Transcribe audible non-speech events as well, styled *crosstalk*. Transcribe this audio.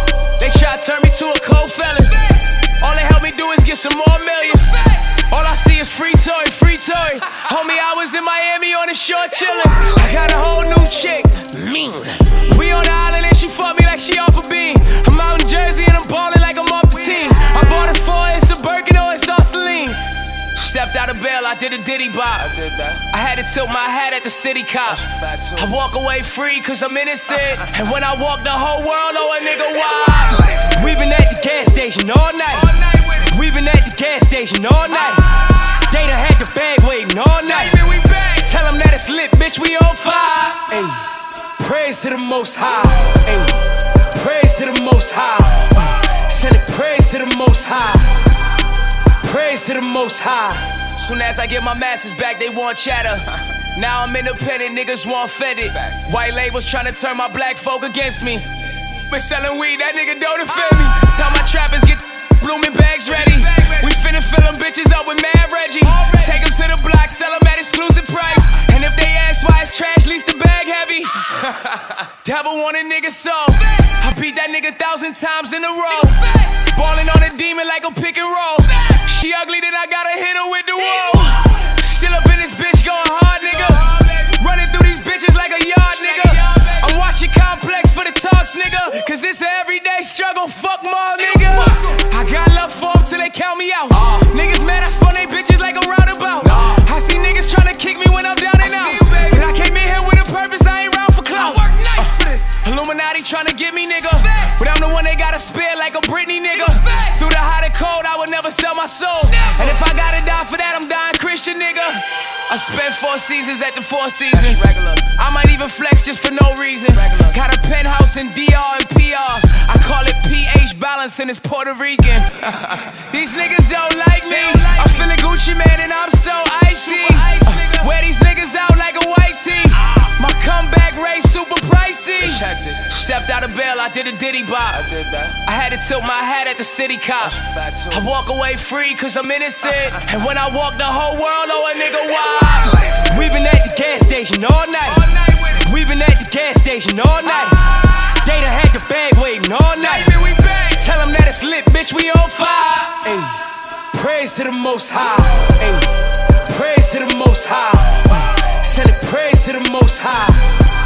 They try to turn me to a cold felon. All they help me do is get some more millions. All I see is free toy, free toy. Homie, I was in Miami on the shore chillin'. I got a whole new chick, mean. We on the island and she fuck me like she off a bean. I'm out in Jersey and I'm ballin' like I'm off the team. I bought a four, it's a Birkin or it's Austin. stepped out of bail, I did a diddy bop. I did that. I had to tilt my hat at the city cops. I walk away free cause I'm *laughs* innocent. and when I walk the whole world, oh a nigga wild. We've been at the gas station all night. Ah. We've been at the gas station all night. They done had the bag waiting all night. Tell 'em that it's lit, bitch, we on fire. Ayy, praise to the most high. Ayy, praise to the most high. Uh, Send it praise to the most high. Praise to the Most High. Soon as I get my masters back, they want chatter. Now I'm independent, niggas want fended. White labels tryna turn my black folk against me. Been selling weed, that nigga don't offend me. Tell my trappers get blooming bags ready. We finna fill them bitches up with Mad Reggie. Take 'em to the block, sell 'em at exclusive price. And if they ask why it's trash, lease the bag heavy. *laughs* Devil want a nigga so I beat that nigga thousand times in a row. Ballin' on a demon like a pick and roll. She ugly, then I gotta hit her with the wall. Still up in this bitch going hard, nigga. Running through these bitches like a yard, nigga. I'm watching complex for the talks, nigga. Cause it's an everyday struggle, fuck mall, nigga. I got love for 'em till they count me out. Niggas mad I spun they bitches like a roundabout. I see niggas tryna kick me when I'm down and out. But I came in here with a purpose, I ain't round for clout. Uh, Illuminati tryna get me, nigga. But I'm the one they gotta spare like a Britney, nigga. Through the hot and cold, I would never sell my soul. And if I gotta die for that, I'm dying Christian, nigga. I spent four seasons at the Four Seasons. I might even flex just for no reason. Got a penthouse in DR and PR. I call it PH balance and it's Puerto Rican. *laughs* these niggas don't like me. I'm feeling Gucci man and I'm so icy. Wear these niggas out like a white tee. My comeback race super pricey. Stepped out of bail, I did a diddy bop. I did that. I had to tilt my hat at the city cop. I walk away free cause I'm *laughs* innocent. and when I walk the whole world, oh a nigga wild. We've been at the gas station all night. We've been at the gas station all night. They done had the bag waiting all night. Tell 'em that it's lit, bitch, we on fire. Ayy, praise to the most high. Ayy, praise to the most high. Uh, Send it praise to the most high.